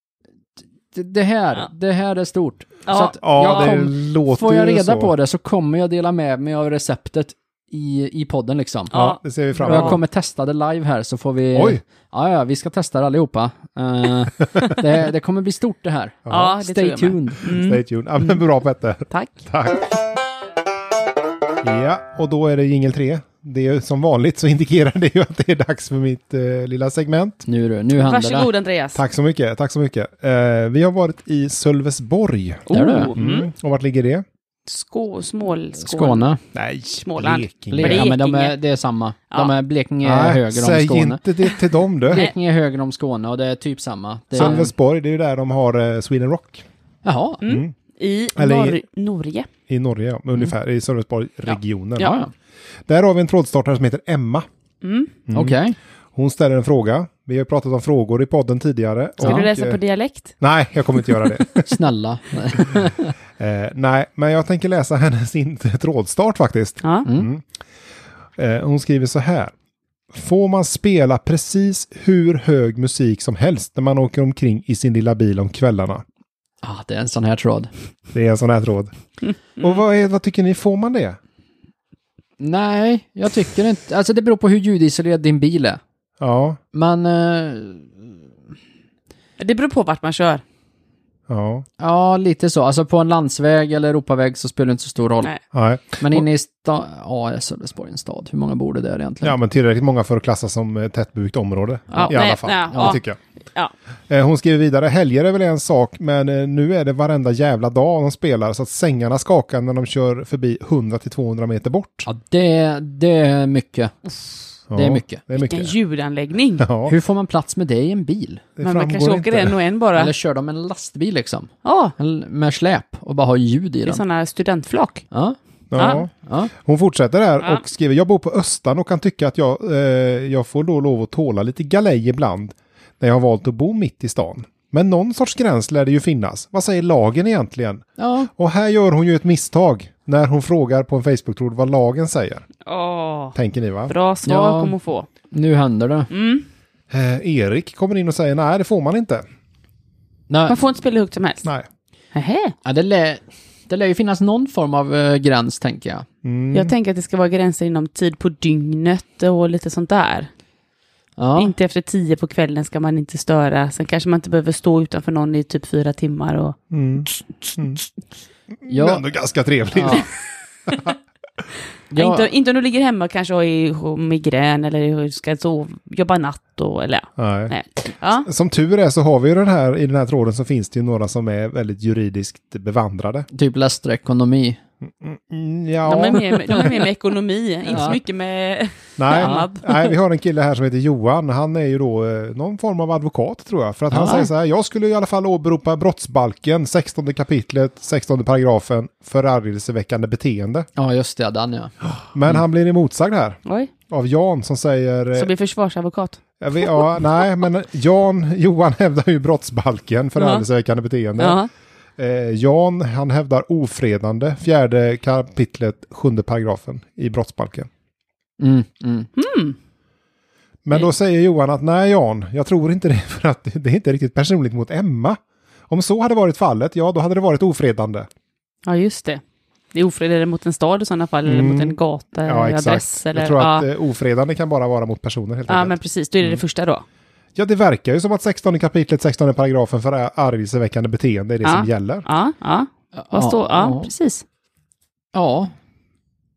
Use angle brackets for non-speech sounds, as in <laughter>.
d- det här, Ja. det här är stort. Ja. Så att ja, jag det kom, låter får jag ju reda så. på det så kommer jag dela med mig av receptet i, i podden liksom. Ja, det ser vi fram Och jag emot. kommer testa det live här så får vi... Oj. Ja, ja, vi ska testa det allihopa. <laughs> Eh, det, det kommer bli stort det här. Ja, det tror Stay jag med. Mm. tuned. Stay tuned. Ja, Mm. men bra Petter. Tack. Tack. Ja, och då är det jingel 3. Det är ju som vanligt så indikerar det ju att det är dags för mitt eh, lilla segment. Nu du, nu händer det. Varsågod Andreas. Tack så mycket, tack så mycket. Eh, vi har varit i Sölvesborg. Där du. Oh, mm. Och vart ligger det? Skå, smål, skål. Skåne. Nej, Småland. Blekinge. Ja, men de är, det är samma. De är Blekinge är Nej, höger om säg Skåne. inte det till dem du. Blekinge är höger om Skåne och det är typ samma. Det är, Sölvesborg, det är ju där de har eh, Sweden Rock. jaha. Mm. I Eller- Nor- Norge. I Norge, ja, ungefär. I Sölvesborg-regionen. Mm. Ja, ja. Där har vi en trådstartare som heter Emma. Mm. Okej. Hon ställer en fråga. Vi har ju pratat om frågor i podden tidigare. Ska och, du läsa eh, på dialekt? Nej, jag kommer inte göra det. Snälla. <laughs> Eh, nej, men jag tänker läsa <laughs> hennes in- trådstart faktiskt. Ja. Eh, hon skriver så här. Får man spela precis hur hög musik som helst när man åker omkring i sin lilla bil om kvällarna? ah, det är en sån här tråd. Det är en sån här <laughs> tråd. Och vad, är, vad tycker ni, får man det? Nej, jag tycker inte... Alltså det beror på hur ljudisolerad din bil är. Ja, Men... eh, Det beror på vart man kör. ja, ja, lite så. Alltså på en landsväg eller Europaväg så spelar det inte så stor roll. Nej. nej. Men inne i stan... Ja, är Sölvesborg en stad? Hur många bor det där egentligen? Ja, men tillräckligt många för att klassas som eh, tättbebyggt område. Ja, I nej, alla fall, nej, det ja. tycker jag. Ja. Eh, Hon skriver vidare, helger är väl en sak, men eh, nu är det varenda jävla dag de spelar så att sängarna skakar när de kör förbi 100-200 meter bort. Ja, det, det är mycket. Det är Ja, mycket. Det är En mycket. ljudanläggning. Ja, Hur får man plats med det i en bil? det Men man framgår kanske åker inte. en och en bara. Eller kör de en lastbil liksom? Ja, Eller Med släp och bara ha ljud i det är den? sådana studentflak. Ja, Ja. ja. Hon fortsätter här Ja. och skriver, jag bor på Östan och kan tycka att jag, eh, jag får då lov att tåla lite galej ibland när jag har valt att bo mitt i stan. Men någon sorts gräns lär det ju finnas. Vad säger lagen egentligen? Ja, Och här gör hon ju ett misstag när hon frågar på en Facebook-tråd vad lagen säger. Åh, Tänker ni va? bra svar Ja. kommer hon få. nu händer det. Mm. Eh, Erik kommer in och säger nej, det får man inte. Nej, Man får inte spela hur högt som helst. Nej. Nähä. ja, det, lär, det lär ju finnas någon form av eh, gräns, tänker jag. Jag tänker att det ska vara gränser inom tid på dygnet och lite sånt där. Ja. Inte efter tio på kvällen ska man inte störa. Sen kanske man inte behöver stå utanför någon i typ fyra timmar. Och... Men Jag, ändå ganska trevligt. ja. Ja. jag, Inte, inte om du ligger hemma och kanske har i- har migrän eller ska sova, jobba natt. Och, eller, ja. Nej. Nej. Ja. Som tur är så har vi ju den här, i den här tråden så finns det ju några som är väldigt juridiskt bevandrade. typ lästerekonomi. Mm, De, är ja, mer, de är mer med ekonomi, inte så Ja. mycket med... nej, Ja. nej, vi har en kille här som heter Johan. Han är ju då eh, någon form av advokat tror jag. För att han Ja. säger så här, jag skulle i alla fall åberopa brottsbalken, 16 kapitlet, 16 paragrafen, förargelseväckande beteende. Ja, just det, den ja. Men Mm. han blir emotsagd här Oj, av Jan som säger... eh, så blir försvarsadvokat. Jag vet, ja, nej, men Jan, <laughs> Johan hävdar ju brottsbalken för Ja. förargelseväckande beteende. Ja. Eh, Jan, han hävdar ofredande, fjärde kapitlet, sjunde paragrafen i brottsbalken. Mm, mm. Men då säger Johan att nej Jan, jag tror inte det <laughs> för att det är inte riktigt personligt mot Emma. Om så hade varit fallet, ja då hade det varit ofredande. Eh, ja, just det. Det är ofredande mot en stad i sådana fall, eller Mm. mot en gata eller Ja, exakt. adress. Eller, Jag tror att ja. eh, ofredande kan bara vara mot personer helt ja, enkelt. men precis. Då är det det första då. Ja, det verkar ju som att 16 kapitlet, 16 paragrafen för argelseväckande beteende är det Ja. som gäller. Ja, ja. Vad står... Ja, ja. precis. Ja,